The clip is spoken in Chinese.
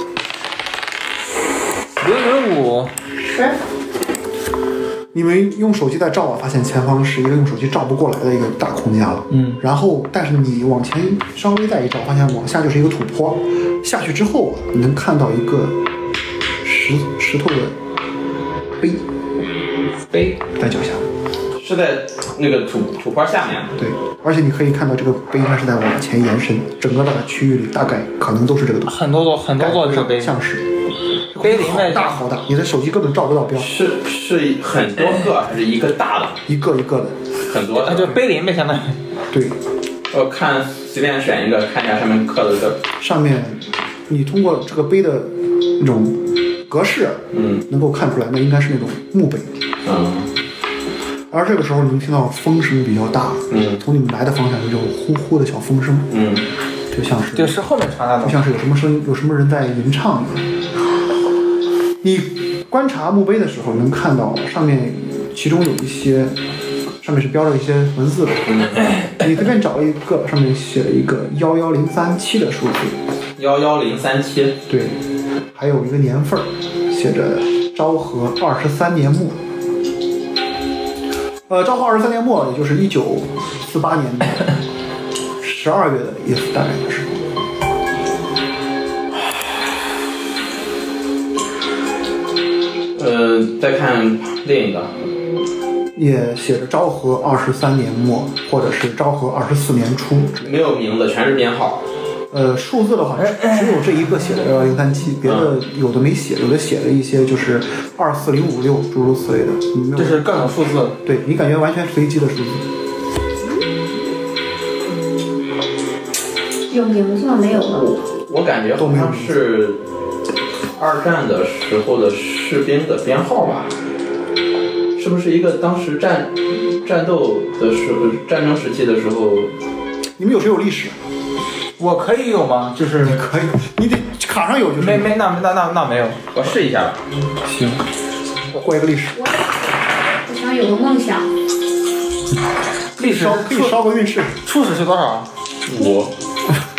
零零五十，你们用手机在照啊，发现前方是一个用手机照不过来的一个大空间了。嗯，然后但是你往前稍微再一照，发现往下就是一个土坡，下去之后啊，你能看到一个石石头的碑碑在脚下。哎是在那个土土块下面。对，而且你可以看到这个碑它是在往前延伸，整个大概区域里大概可能都是这个东西。很多座很多座这杯像是碑林好在大好大，你的手机根本照不到标，是是很多个还是一个大的？一个一个的。很多啊，就的。碑林呗，相当于对，我看随便选一个，看一下上面刻的字儿。上面你通过这个碑的那种格式，嗯能够看出来，那应该是那种墓碑。嗯而这个时候，你能听到风声比较大，嗯从你们来的方向有一种呼呼的小风声，嗯，就像是就是后面传来就的。像是有什么声音，有什么人在吟唱一样。你观察墓碑的时候，能看到上面其中有一些上面是标着一些文字的，嗯你随便找一个，上面写了一个幺幺零三七的数字，幺幺零三七。对，还有一个年份儿，写着昭和二十三年末。呃，昭和二十三年末，也就是一九四八年的十二月的意思，大概就是。呃，再看另一个。也写着昭和二十三年末，或者是昭和二十四年初。没有名字，全是编号。呃，数字的话，哎只有这一个写的呃幺幺零三七，别的嗯有的没写，有的写了一些就是二四零五六诸如此类的，没有。就是各种数字，对你感觉完全随机的数字。有名字吗？没有吧？我感觉好像是二战的时候的士兵的编号吧？是不是一个当时战战斗的时候，战争时期的时候？你们有谁有历史？啊我可以有吗？就是你可以，你得卡上有就是。没没那那那那没有，我试一下吧。行，过一个历史，我想有个梦想，历史烧可以初烧个运势。初始是多少？啊五，